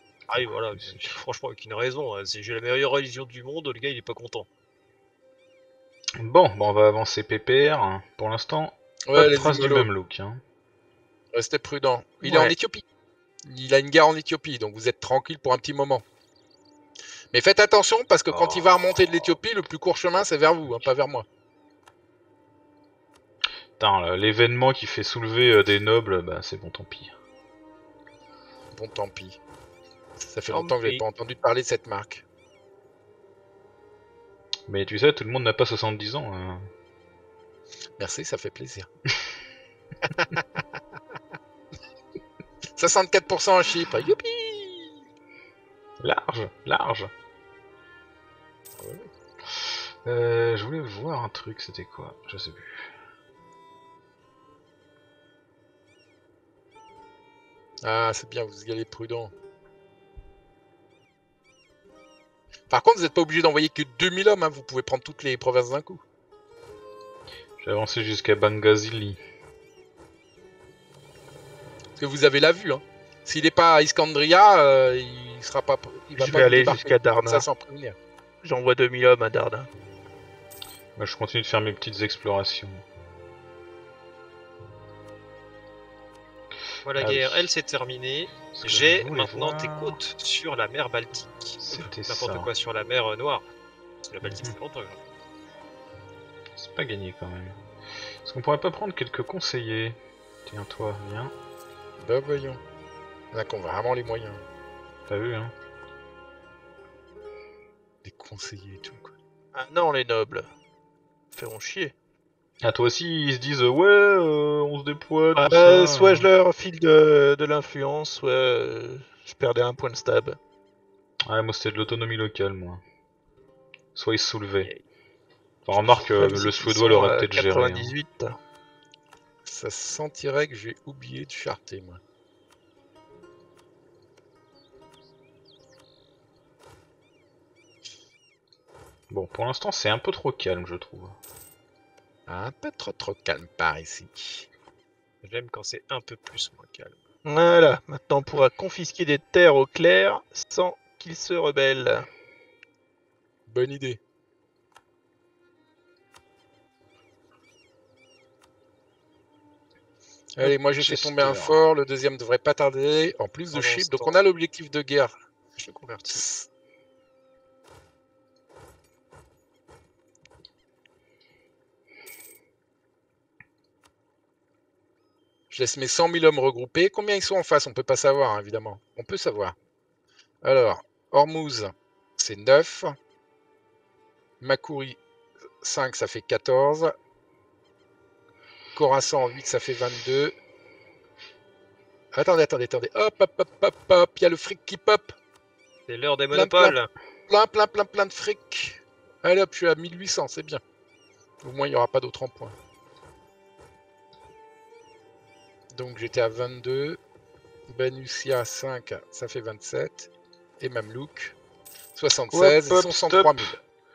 Ah oui, voilà, franchement, aucune raison. hein. Si j'ai la meilleure religion du monde, le gars il est pas content. Bon, bah on va avancer PPR. hein. Pour l'instant, pas Ouais, de les trace du même look. Hein. restez prudent. Il est en Éthiopie. Il a une guerre en Éthiopie, donc vous êtes tranquille pour un petit moment. Mais faites attention parce que quand il va remonter de l'Éthiopie, le plus court chemin c'est vers vous, hein, pas vers moi. Putain, l'événement qui fait soulever euh, des nobles, bah c'est bon, tant pis. Bon, tant pis. Ça fait Tant longtemps que j'ai pis. pas entendu parler de cette marque. Mais tu sais, tout le monde n'a pas 70 ans. hein. Merci, ça fait plaisir. 64% à Chypre, youpi Large, large. Euh, je voulais voir un truc, c'était quoi? Je sais plus. Ah, c'est bien, vous y allez prudent. Par contre, vous n'êtes pas obligé d'envoyer que 2000 hommes, hein, vous pouvez prendre toutes les provinces d'un coup. J'ai avancé jusqu'à Bangazili. Parce que vous avez la vue. Hein. S'il n'est pas à Iskandria, euh, il sera pas. Il va Je pas vais aller jusqu'à Darna. Ça sans prévenir. J'envoie 2000 hommes à Darda. Moi, je continue de faire mes petites explorations. Voilà, la Ah oui. guerre, elle s'est terminée. J'ai maintenant voir, tes côtes sur la mer Baltique. C'était N'importe quoi sur la mer euh, Noire. La Baltique, Mhm. c'est longtemps. C'est pas gagné quand même. Est-ce qu'on pourrait pas prendre quelques conseillers? Tiens, toi, viens. Bah voyons. Ont vraiment les moyens. T'as vu, hein Des conseillers et tout. Quoi. Ah non, les nobles. Feront chier. Ah, toi aussi, ils se disent, ouais, euh, on se déploie. tout Ah, ça, soit je leur file de, de l'influence, soit euh, je perdais un point de stab. Ouais, moi, c'était de l'autonomie locale, moi. Soit ils se soulevaient. Enfin, remarque, euh, le Suédois l'aurait peut-être géré. hein. 98. Ça se sentirait que j'ai oublié de charter, moi. Bon, pour l'instant, c'est un peu trop calme, je trouve. Un peu trop trop calme par ici. J'aime quand c'est un peu plus moins calme. Voilà, maintenant on pourra confisquer des terres au clair sans qu'ils se rebellent. Bonne idée. Allez, moi j'ai fait tomber un fort, le deuxième devrait pas tarder. En plus de ce donc on a l'objectif de guerre. Je convertis. Je laisse mes 100 000 hommes regroupés. Combien ils sont en face? On peut pas savoir, hein, évidemment. On peut savoir. Alors, Hormuz, c'est 9. Makuri, 5, ça fait 14. Khorasan, 8, ça fait 22. Attendez, attendez, attendez. Hop, hop, hop, hop, hop. Il y a le fric qui pop. C'est l'heure des Plein, monopoles. Plein, plein, plein, plein de fric. Allez hop, je suis à 1800, c'est bien. Au moins, il n'y aura pas d'autres en points. Donc, j'étais à 22. Benussia, 5, ça fait 27. Et Mamelouk, 76. Hop, hop, ils sont stop. 103 000.